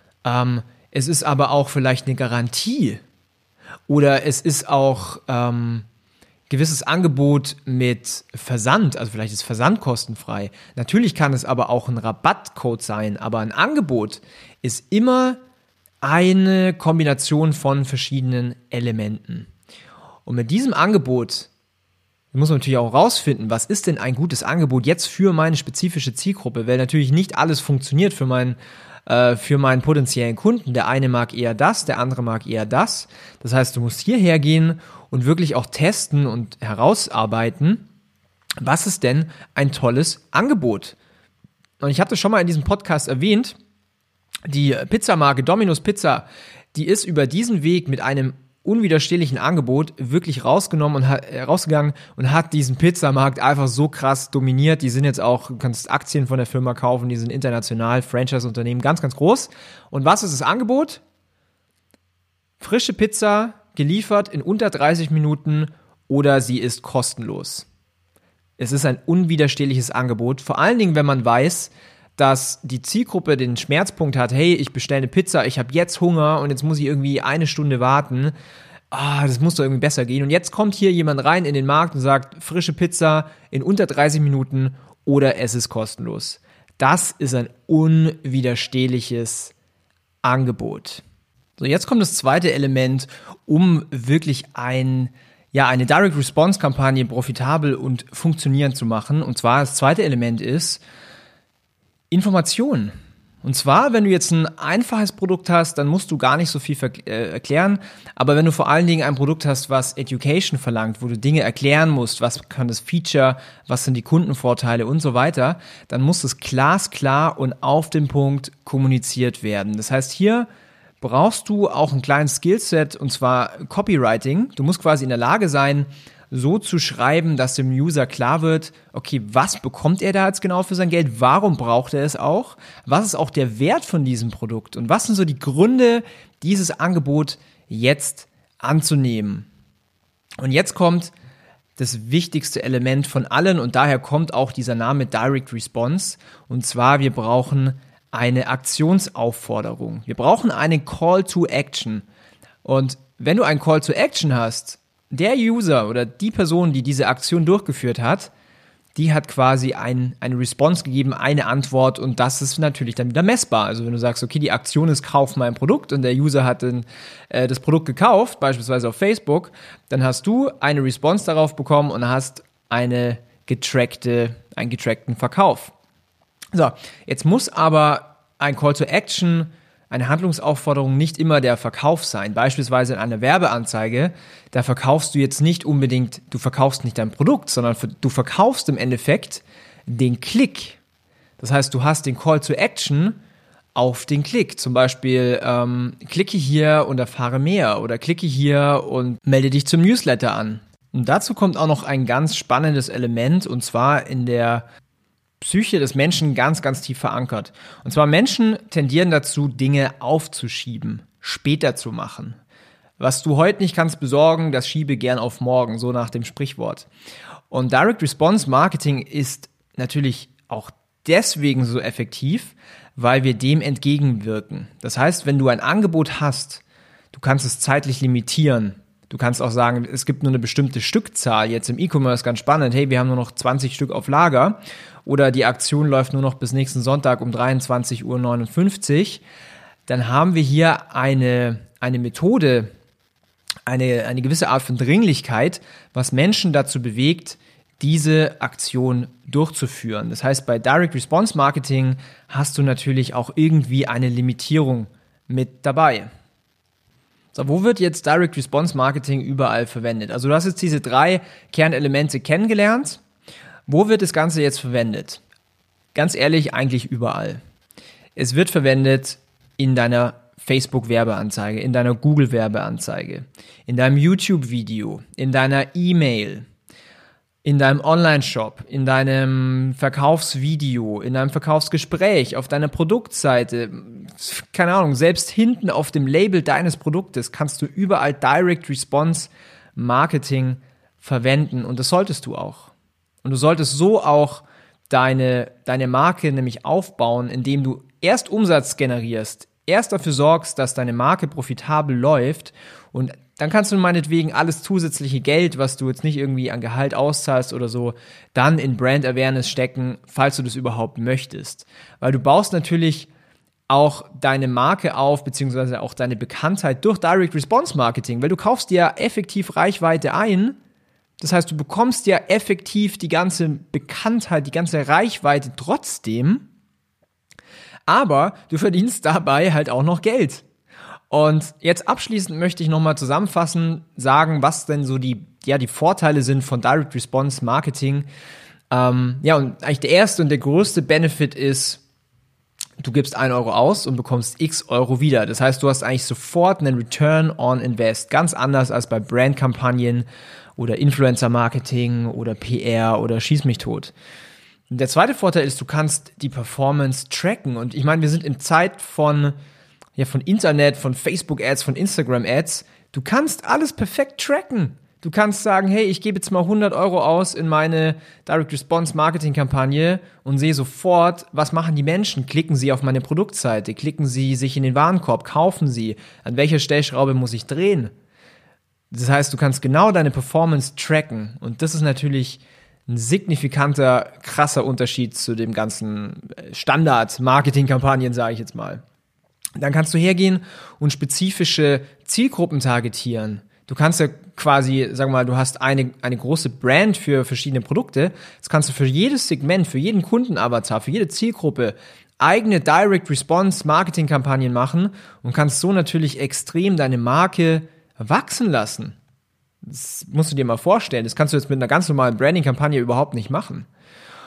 Ähm, es ist aber auch vielleicht eine Garantie. Oder es ist auch ähm, gewisses Angebot mit Versand, also vielleicht ist Versand kostenfrei. Natürlich kann es aber auch ein Rabattcode sein, aber ein Angebot ist immer eine Kombination von verschiedenen Elementen. Und mit diesem Angebot muss man natürlich auch rausfinden, was ist denn ein gutes Angebot jetzt für meine spezifische Zielgruppe, weil natürlich nicht alles funktioniert für meinen äh, für meinen potenziellen Kunden. Der eine mag eher das, der andere mag eher das. Das heißt, du musst hierher gehen und wirklich auch testen und herausarbeiten, was ist denn ein tolles Angebot? Und ich das schon mal in diesem Podcast erwähnt. Die Pizzamarke Domino's Pizza, die ist über diesen Weg mit einem unwiderstehlichen Angebot wirklich rausgenommen und äh, rausgegangen und hat diesen Pizzamarkt einfach so krass dominiert. Die sind jetzt auch, du kannst Aktien von der Firma kaufen, die sind international, Franchise-Unternehmen, ganz, ganz groß. Und was ist das Angebot? Frische Pizza geliefert in unter 30 Minuten oder sie ist kostenlos. Es ist ein unwiderstehliches Angebot, vor allen Dingen, wenn man weiß, dass die Zielgruppe den Schmerzpunkt hat, hey, ich bestelle eine Pizza, ich habe jetzt Hunger und jetzt muss ich irgendwie eine Stunde warten. Ah, das muss doch irgendwie besser gehen. Und jetzt kommt hier jemand rein in den Markt und sagt, frische Pizza in unter 30 Minuten oder es ist kostenlos. Das ist ein unwiderstehliches Angebot. So, jetzt kommt das zweite Element, um wirklich ein, ja, eine Direct Response Kampagne profitabel und funktionierend zu machen. Und zwar das zweite Element ist Information. Und zwar, wenn du jetzt ein einfaches Produkt hast, dann musst du gar nicht so viel äh, erklären. Aber wenn du vor allen Dingen ein Produkt hast, was Education verlangt, wo du Dinge erklären musst, was kann das Feature, was sind die Kundenvorteile und so weiter, dann muss es glasklar und auf den Punkt kommuniziert werden. Das heißt, hier brauchst du auch ein kleines Skillset und zwar Copywriting. Du musst quasi in der Lage sein, so zu schreiben, dass dem User klar wird, okay, was bekommt er da jetzt genau für sein Geld? Warum braucht er es auch? Was ist auch der Wert von diesem Produkt? Und was sind so die Gründe, dieses Angebot jetzt anzunehmen? Und jetzt kommt das wichtigste Element von allen und daher kommt auch dieser Name Direct Response. Und zwar, wir brauchen eine Aktionsaufforderung. Wir brauchen eine Call to Action. Und wenn du ein Call to Action hast, der User oder die Person, die diese Aktion durchgeführt hat, die hat quasi ein, eine Response gegeben, eine Antwort und das ist natürlich dann wieder messbar. Also wenn du sagst, okay, die Aktion ist Kauf mein Produkt und der User hat den, äh, das Produkt gekauft, beispielsweise auf Facebook, dann hast du eine Response darauf bekommen und hast eine getrackte, einen getrackten Verkauf. So, jetzt muss aber ein Call to Action, eine Handlungsaufforderung nicht immer der Verkauf sein. Beispielsweise in einer Werbeanzeige, da verkaufst du jetzt nicht unbedingt, du verkaufst nicht dein Produkt, sondern du verkaufst im Endeffekt den Klick. Das heißt, du hast den Call to Action auf den Klick. Zum Beispiel ähm, klicke hier und erfahre mehr oder klicke hier und melde dich zum Newsletter an. Und dazu kommt auch noch ein ganz spannendes Element und zwar in der Psyche des Menschen ganz, ganz tief verankert. Und zwar Menschen tendieren dazu, Dinge aufzuschieben, später zu machen. Was du heute nicht kannst besorgen, das schiebe gern auf morgen, so nach dem Sprichwort. Und Direct Response Marketing ist natürlich auch deswegen so effektiv, weil wir dem entgegenwirken. Das heißt, wenn du ein Angebot hast, du kannst es zeitlich limitieren. Du kannst auch sagen, es gibt nur eine bestimmte Stückzahl. Jetzt im E-Commerce ganz spannend. Hey, wir haben nur noch 20 Stück auf Lager oder die Aktion läuft nur noch bis nächsten Sonntag um 23.59 Uhr. Dann haben wir hier eine, eine Methode, eine, eine gewisse Art von Dringlichkeit, was Menschen dazu bewegt, diese Aktion durchzuführen. Das heißt, bei Direct Response Marketing hast du natürlich auch irgendwie eine Limitierung mit dabei. So, wo wird jetzt Direct Response Marketing überall verwendet? Also du hast jetzt diese drei Kernelemente kennengelernt. Wo wird das Ganze jetzt verwendet? Ganz ehrlich, eigentlich überall. Es wird verwendet in deiner Facebook-Werbeanzeige, in deiner Google-Werbeanzeige, in deinem YouTube-Video, in deiner E-Mail, in deinem Online-Shop, in deinem Verkaufsvideo, in deinem Verkaufsgespräch, auf deiner Produktseite, keine Ahnung, selbst hinten auf dem Label deines Produktes kannst du überall Direct Response Marketing verwenden und das solltest du auch. Und du solltest so auch deine, deine Marke nämlich aufbauen, indem du erst Umsatz generierst, erst dafür sorgst, dass deine Marke profitabel läuft und dann kannst du meinetwegen alles zusätzliche Geld, was du jetzt nicht irgendwie an Gehalt auszahlst oder so, dann in Brand Awareness stecken, falls du das überhaupt möchtest. Weil du baust natürlich auch deine Marke auf, beziehungsweise auch deine Bekanntheit durch Direct Response Marketing, weil du kaufst dir effektiv Reichweite ein. Das heißt, du bekommst ja effektiv die ganze Bekanntheit, die ganze Reichweite trotzdem. Aber du verdienst dabei halt auch noch Geld. Und jetzt abschließend möchte ich nochmal zusammenfassen, sagen, was denn so die, ja, die Vorteile sind von Direct Response Marketing. Ähm, ja, und eigentlich der erste und der größte Benefit ist, du gibst ein Euro aus und bekommst x Euro wieder. Das heißt, du hast eigentlich sofort einen Return on Invest. Ganz anders als bei Brandkampagnen oder Influencer-Marketing oder PR oder Schieß mich tot. Der zweite Vorteil ist, du kannst die Performance tracken. Und ich meine, wir sind in Zeit von ja, von Internet, von Facebook-Ads, von Instagram-Ads. Du kannst alles perfekt tracken. Du kannst sagen, hey, ich gebe jetzt mal 100 Euro aus in meine Direct Response Marketing Kampagne und sehe sofort, was machen die Menschen? Klicken sie auf meine Produktseite, klicken sie sich in den Warenkorb, kaufen sie, an welcher Stellschraube muss ich drehen? Das heißt, du kannst genau deine Performance tracken und das ist natürlich ein signifikanter, krasser Unterschied zu dem ganzen Standard-Marketing-Kampagnen, sage ich jetzt mal. Dann kannst du hergehen und spezifische Zielgruppen targetieren. Du kannst ja quasi, sag mal, du hast eine, eine große Brand für verschiedene Produkte. Jetzt kannst du für jedes Segment, für jeden Kundenavatar, für jede Zielgruppe eigene Direct Response Marketing Kampagnen machen und kannst so natürlich extrem deine Marke wachsen lassen. Das musst du dir mal vorstellen. Das kannst du jetzt mit einer ganz normalen Branding Kampagne überhaupt nicht machen.